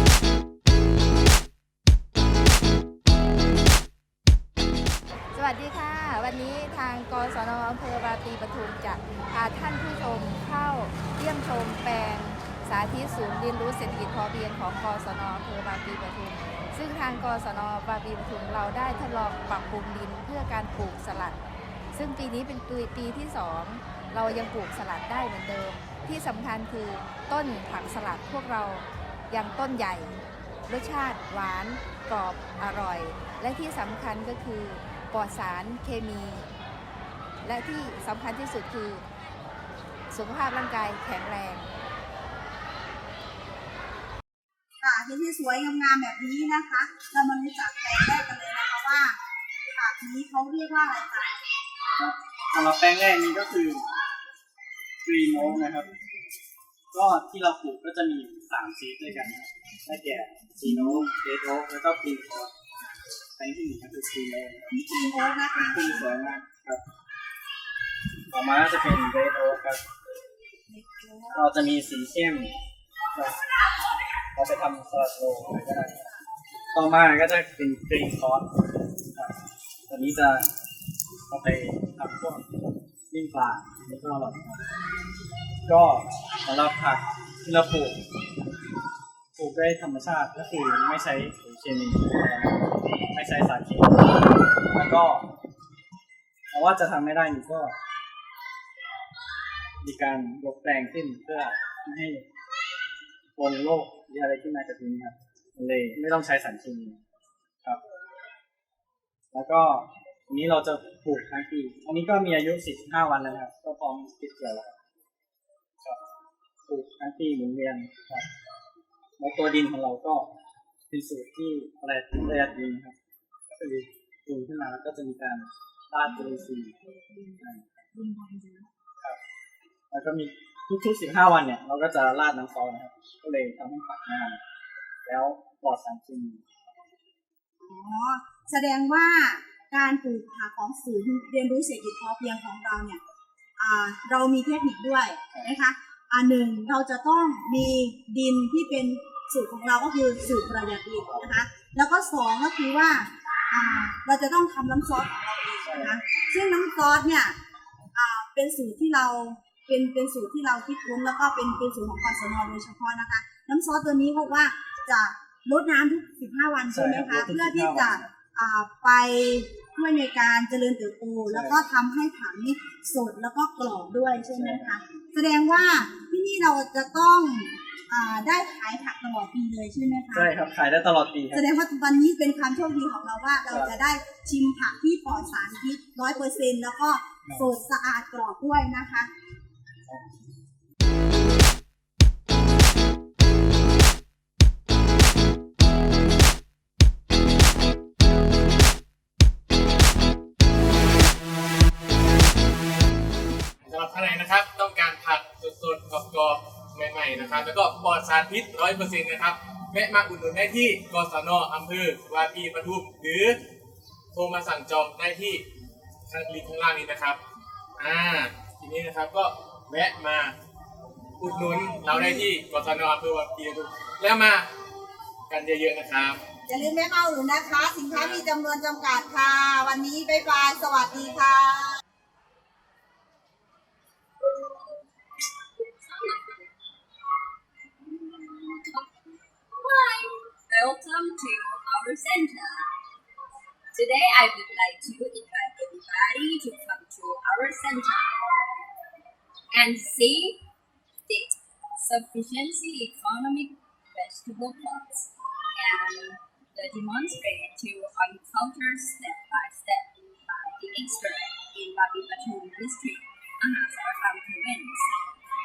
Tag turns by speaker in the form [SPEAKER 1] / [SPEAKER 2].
[SPEAKER 1] สวัสดีค่ะ วันนี้ทางกศนอำเภอบาปีปทุมจะพาท่านผู้ชมเข้าเยี่ยมชมแปลง สาธิตศูนย์เรียนรู้เศรษฐกิจพอเพียงของกศนอำเภอบาปีปทุม ซึ่งทางกศนบาปีปทุมเราได้ทดลองปรับปรุงดินเพื่อการปลูกสลัด ซึ่งปีนี้เป็นปีปีที่สองเรายังปลูกสลัดได้เหมือนเดิม ที่สำคัญคือต้นผักสลัดพวกเรายังต้นใหญ่ รสชาติหวานกรอบอร่อย และที่สำคัญก็คือปลอดสารเคมี และที่สำคัญที่สุดคือ สุขภาพร่างกายแข็งแรง
[SPEAKER 2] ค่ะ ที่สวยงามๆแบบนี้นะคะ เรามารู้จักแปลงแรกกันเลยนะคะว่าผักนี้เขาเรียกว่าอะไรคะ
[SPEAKER 3] ครับสำหรับแปลงแรกนี้ก็คือกรีนโอ๊กนะครับ ก็ที่เราปลูกก็จะมีสามซีดด้วยกันนะครับได้แก่ซีโนเดโอ๊กแล้วก็กรีนโอ๊กแปลงที่หนึ่งก็คือกรีนโอ๊ก
[SPEAKER 2] นี่คือโอ๊กนะคะ
[SPEAKER 3] ขึ้นสวยมากครับต่อมาก็จะเป็นเรดโอ๊กครับ เราจะมีสีเข้มครับ เราไปทำสลัดโลก็ได้ต่อมาก็จะเป็นกรีนคอร์สครับตัวนี้จะเอาไปทำพวกวิ่งปลาอันนี้ก็อร่อยมากก็สำหรับผักที่เราปลูกปลูกได้ธรรมชาติก็คือไม่ใช้ปุ๋ยเคมีไม่ใช้สารเคมีแล้วก็เพราะว่าจะทำไม่ได้นี่ก็ มีการยกแปลงขึ้นเพื่อให้ ปนโรคหรืออะไรที่มาจากตรงนี้ครับมันเลยไม่ต้องใช้สารเคมีครับ แล้วก็อันนี้เราจะปลูกทั้งปีอันนี้ก็มีอายุ 45 วันแล้วครับ ก็พร้อมเก็บเกี่ยวแล้วครับปลูกทั้งปีหมุนเวียนครับแล้วตัวดินของเราก็เป็นสูตรที่ประหยัดประหยัดดินครับ ก็คือปลูกขึ้นมาแล้วก็จะมีการราดจุลินทรีย์อ่าครับแล้วก็มี ทุกๆ15วันเนี่ยเราก็จะราดน้ำซอสนะครับ ก็เลยทำให้ผักงามแล้วปลอดสารเคมี
[SPEAKER 2] อ๋อแสดงว่าการปลูกผักของศูนย์เรียนรู้เศรษฐกิจพอเพียงของเราเนี่ยอ่าเรามีเทคนิคด้วยนะคะอันหนึ่งเราจะต้องมีดินที่เป็นสูตรของเราก็คือสูตรประหยัดดินนะคะ แล้วก็สองก็คือว่าอ่าเราจะต้องทำน้ำซอสของเราเองนะคะซึ่งน้ำซอสเนี่ยอ่าเป็นสูตรที่เรา เป็นเป็นสูตรที่เราคิดค้นแล้วก็เป็นเป็นสูตรของกศนโดยเฉพาะนะคะ น้ำซอสตัวนี้เพราะว่าจะลดน้ำทุก 15 วันใช่ไหม
[SPEAKER 3] ใช่ครั
[SPEAKER 2] คะ
[SPEAKER 3] บลดทุก
[SPEAKER 2] เพื่อที่
[SPEAKER 3] 15
[SPEAKER 2] จะ
[SPEAKER 3] วัน
[SPEAKER 2] อ่าไปช่วยในการเจริญเติบโตแล้วก็ทำให้ผักนี่สดแล้วก็กรอบด้วยใช่ไหมคะแสดงว่าที่นี่เราจะต้องอ่าได้ขายผักตลอดปีเลยใช่ไหมคะ
[SPEAKER 3] ใช่ครับขายได้ตลอดปีค
[SPEAKER 2] แส
[SPEAKER 3] รับ
[SPEAKER 2] ดงว่าวันนี้เป็นความโชคดีของเราว่าเรา
[SPEAKER 3] ครับ
[SPEAKER 2] จะได้ชิมผักที่ปลอดสารพิษร้อยเปอร์เซ็นแล้วก็
[SPEAKER 3] ครับ
[SPEAKER 2] สดสะอาดกรอบด้วยนะคะ
[SPEAKER 4] สำหรับท่านไหนนะครับ ต้องการผักสดๆกรอบๆใหม่ๆนะครับ แล้วก็ปลอดสารพิษร้อยเปอร์เซ็นต์นะครับแวะมาอุดหนุนได้ที่กศนอำเภอวาปีปทุมหรือโทรมาสั่งจองได้ที่ทางลิงก์ข้างล่างนี้นะครับ อ่า ทีนี้นะครับก็ แวะมาอุดหนุนเราได้ที่กศนอำเภอวาปีปทุมแล้วมากันเยอะๆนะครับ
[SPEAKER 2] อย่าลืมแม่มาอุดหนุนนะคะ สินค้ามีจำนวนจำกัดค่ะ วันนี้บ๊ายบาย สวัสดีค่ะ
[SPEAKER 5] Hi, welcome to our center. Today I would like to sufficiency economic vegetable plots and the demonstrate to encounter step by step by the expert in Babi Batum district, Mahasarkam province.